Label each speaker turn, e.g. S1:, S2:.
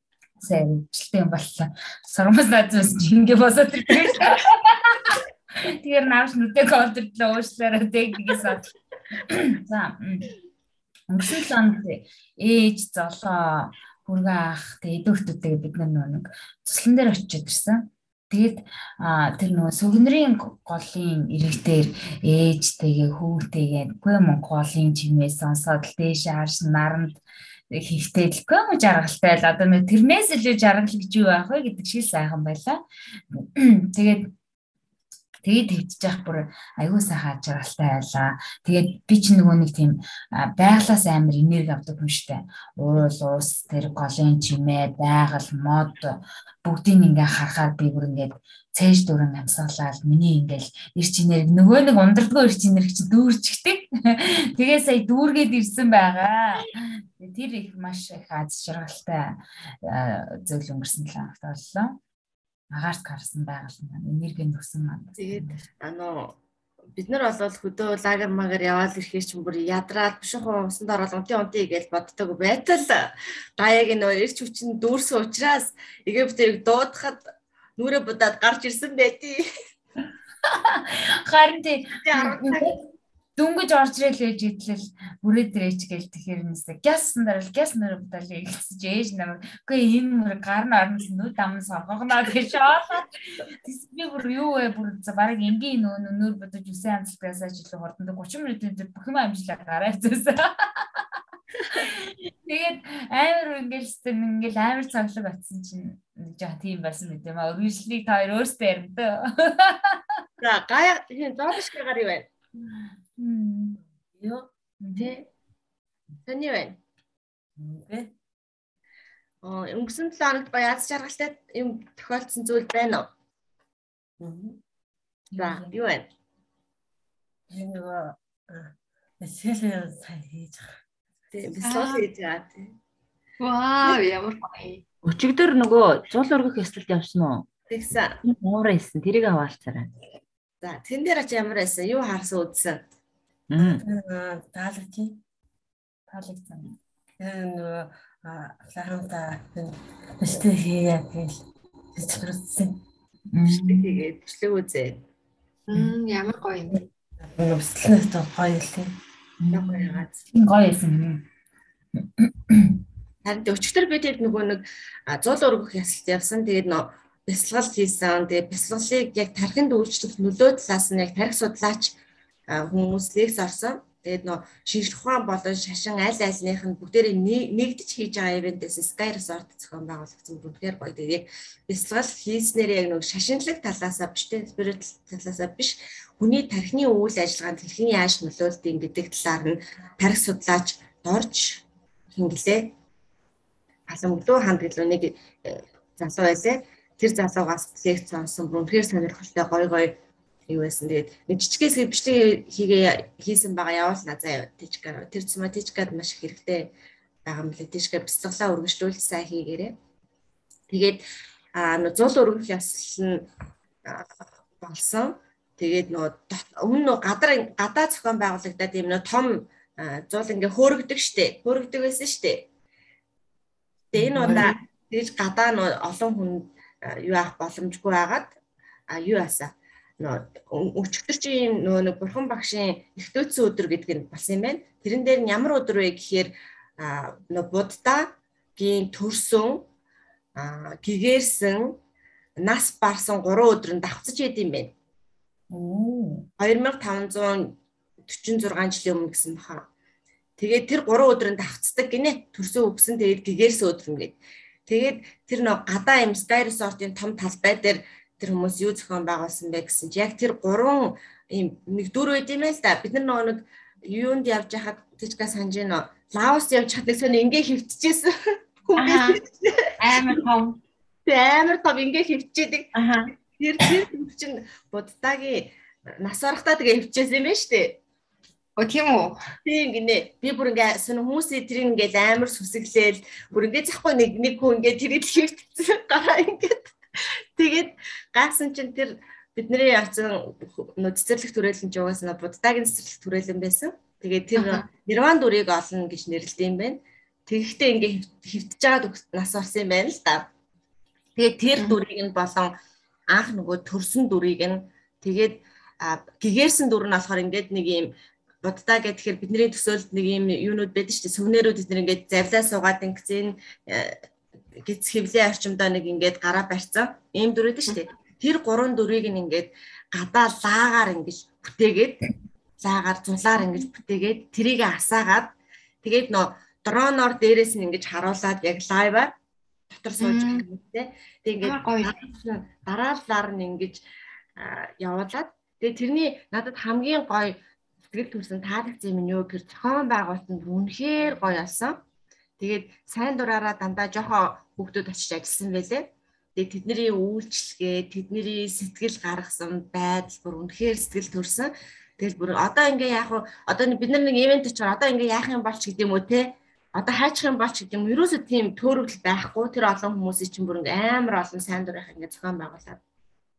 S1: Сайн жилтэй боллоо. Сурмас наадмаас жингээ босоод ирдэг. Тэгэхээр нааш нүдээ контроллоо уушлаараа тэгээс ад. За өнгөрсөн санд ээж золоо хүргээ ах тэгээ идэвхтүүдээ бид нар нэг цуслан дээр очиж ирсэн. Тэгээд тэр нөгөө сүгнэрийн голын иргэдээр ээжтэйгээ хүүтэйгээ үгүй Монголын чимээ сонсоод дээш харш наранд хөвтөлгүй юм жаргалтай л одоо нэг тэрнээс илүү жаргал гэж юу байх вэ гэдэг шиг сайхан байлаа. Тэгээд тэгээд твдчих бүр аягүй сайхан жаргалтай байлаа. Тэгээд би ч нөгөө нэг тийм байглаас амар энерги авдаг хүн штэ. Уул уус тэр голын чимээ байгаль мод бүгдийг ингээ харахаар би бүр ингээд цээж дөрөн амьсгалаад миний ингээл ир чинээр нөгөө нэг ундардгүй ир чинээр чи дүүрчгтэй. Тэгээ сая дүүргээд ирсэн байгаа. Тэр их маш их аз жаргалтай зөвл өнгөрсөн 7 хоногт боллоо. Агаарт гарсан байгаль маань энерги нөсөн маань.
S2: Тэгээд аноо бид нар бол хөдөө лагер магаар яваал ирэхээр чинь бүр ядраад биш хуу усанд ороод унти унти гэж боддог байтал гаяг нөө ирч хүчин дүүрсэн учраас Египтийг дуудахад нүрэ будаад гарч ирсэн байдий.
S1: Харин тий дүнгэж орж ирэл ээж идлэл бүрээ дээрэж гээл тэгэхээр нэсэ гяссан дараа гяс нүрэ будаад ихсэж ээж намайг үгүй энэ нүрэ гарна орноос нүд ам сонгогноо гэж. Тэс би бүр юу вэ бүр баг энгийн нөө нүр будаж үсэн амжилтаасаа жилүү хордонд 30 минутын бүх юм амжилтаа гараа хэвчээсэн. Тэгээд амар ингээл стен ингээл амар цаглаг атсан чинь нэг жаа тийм байсан мэт юм аа. Үргэлжлэлийг та хоёр өөрсдөө ярина.
S2: За гая тийм зоолш гараа юу байна? Йоо. Тэ. Таны байна. Тэ. Аа өнгөрсөн 7 хоногт гоё аз жаргалтай юм тохиолдсон зүйл байна уу? За юу байна?
S3: Энэ нөгөө эсэлээ сайн хийж байгаа
S2: Тийм бислол хийж байгаа тийм.
S4: Вау ямар гоё.
S5: Өчигдөр нөгөө зул өргөх эсэлд явсан уу?
S2: Тэгсэн.
S5: Ямар байсан? Тэрийг аваалцаарай.
S2: За тэн дээр ач ямар байсан? Юу харсан үзсэн?
S3: Аа таалагч. Таалагцсан. Тэгээ нөгөө лахамта өстэй хийя гэж хэлчихсэн.
S2: Өстэй хийгээд төслөг үзээ.
S4: Мм ямар гоё юм.
S3: Өслөөс гоё л юм.
S2: Ямар яагаад.
S1: Гоё байсан.
S2: Харин өчтөр би тэгэд нөгөө нэг зуул өргөх ясалт явсан. Тэгээд нөө бясалгал хийсэн. Тэгээд бясалгалыг яг тархинд үйлчлэх нөлөө талаас нь яг тархи судлаач хүмүүс лекц орсон. Тэгээд нөө шинжлэх ухаан болон шашин аль альных нь бүгдээрээ нэгдэж хийж байгаа ивэнтээс Sky Resort зохион байгуулагдсан бүгдээр гоё. Тэгээд яг бясалгал хийснээр яг нэг шашинлаг талаасаа биш тэ спирит талаасаа биш хүний тархины үйл ажиллагаанд хэрхэн яаж нөлөөлдөг гэдэг талаар нь тархи судлаач дорж хинглээ. Алан өглөө ханд гэлөө нэг э, залуу байлаа. Тэр залуугаас лекц сонсон. Үнэхээр сонирхолтой гоё гоё юу байсан. Тэгээд нэг жижигээс бичлэг хийгээ хийсэн байгаа явуулна заа тижкаар. Тэр цоматичкад маш их хэрэгтэй байгаа юм лээ. Тижкаар бяцлаглаа өргөжлүүл сайн хийгээрээ. Тэгээд а зул өргөх ясал нь болсон. Тэгээд нөгөө өмнө нөгөө гадар гадаа зохион байгуулагдаад юм нөө том зул ингээ хөөрөгдөг штэ. Хөөрөгдөг байсан штэ. Тэгээд энэ удаа тэгж гадаа нөө олон хүн юу авах боломжгүй байгаад а юу яасаа өчигдөр чи нөгөө нэг бурхан багшийн ихтөөцсөн өдөр гэдэг нь болсон юм байна. Тэрэн дээр нь ямар өдөр вэ гэхээр нөгөө буддагийн төрсөн гэгэрсэн нас барсан 3 өдөр нь давхцаж идэв юм байна. Оо 2546 жилийн өмнө гэсэн баха. Тэгээд тэр 3 өдрөнд давхцдаг гинэ. Төрсөн үгсэн тэгээд гэгэрсэн өдөр ингээд. Тэгээд тэр нөө гадаа Sky Resort-ийн том талбай дээр тэр хүмүүс юу зохион байгуулсан бэ гэсэн чи яг тэр гурван ийм нэг дүр байд юм л да. Бид нар нэг юунд явж хахад тийчгээ санаж гинөө. Лаос явж хад нэг сони ингээ хөвтчихсэн.
S4: Амар том.
S2: Тэ амар том ингээ хөвтчихэд. Тэр тэр чинь буддагийн нас барахтаа тэгээ хөвчээсэн юм байна шүү дээ.
S4: Оо тийм үү?
S2: Тийм гинэ. Би бүр ингээ сүн хүмүүсийн тэр ингээл амар сүсэглээл бүр ингээ захгүй нэг нэг хүн ингээ тэр ил хөвтсөн гараа ингээд. Тэгээд гайхсан чинь тэр бидний явцсан нөө цэцэрлэг түрээлэн ч угаасаа буддагийн цэцэрлэг түрээлэн байсан. Тэгээд тэр нирван дүрийг олно гэж нэрлэдэг юм байна. Тэгэхдээ ингээ хөвтөж байгаа нас орсон юм байна л да. Тэгээд тэр дүрийг нь болон анх нөгөө төрсөн дүрийг нь тэгээд гэгэрсэн дүр нь болохоор ингээд нэг юм буддаа гэхээр бидний төсөөлд нэг юм юунууд байдаг шүү дээ. Сүвнэрүүд эдгээр ингээд завлаа суугаад ингэсэн гэц хэвлээ орчимдоо нэг ингээд гараа барьцсан. Ийм байдаг шүү дээ. Тэр гурван дүрийг нь ингээд гадаа лаагаар ингэж бүтээгээд лаагаар зулаар ингэж бүтээгээд тэрийг асаагаад тэгээд нөө дроноор дээрээс нь ингэж харуулад яг лайваар дотор сууж байгаа юм те. Тэг ингээд дараалалаар нь ингэж явуулаад тэгээ тэрний надад хамгийн гоё сэтгэл төрсэн таалагдсан юм нь юу гэхээр зохион байгуулалтанд үнэхээр гоё болсон. Тэгээд сайн дураараа дандаа жоохон хүүхдүүд очиж ажилласан байлээ. Тэгээд тэдний үйлчлэгээ, тэдний сэтгэл гаргасан байдал бүр үнэхээр сэтгэл төрсэн. Тэгэл бүр одоо ингээ яах вэ? Одоо бид нар нэг ивент очоор одоо ингээ яах юм болч гэдэг юм уу те? Одоо хайчих юм болч гэдэг юм. Ерөөсөө тийм төөрөвл байхгүй. Тэр олон хүмүүсийн чинь бүр ингээ амар олон сайн дурынх ингээ зохион байгуулад.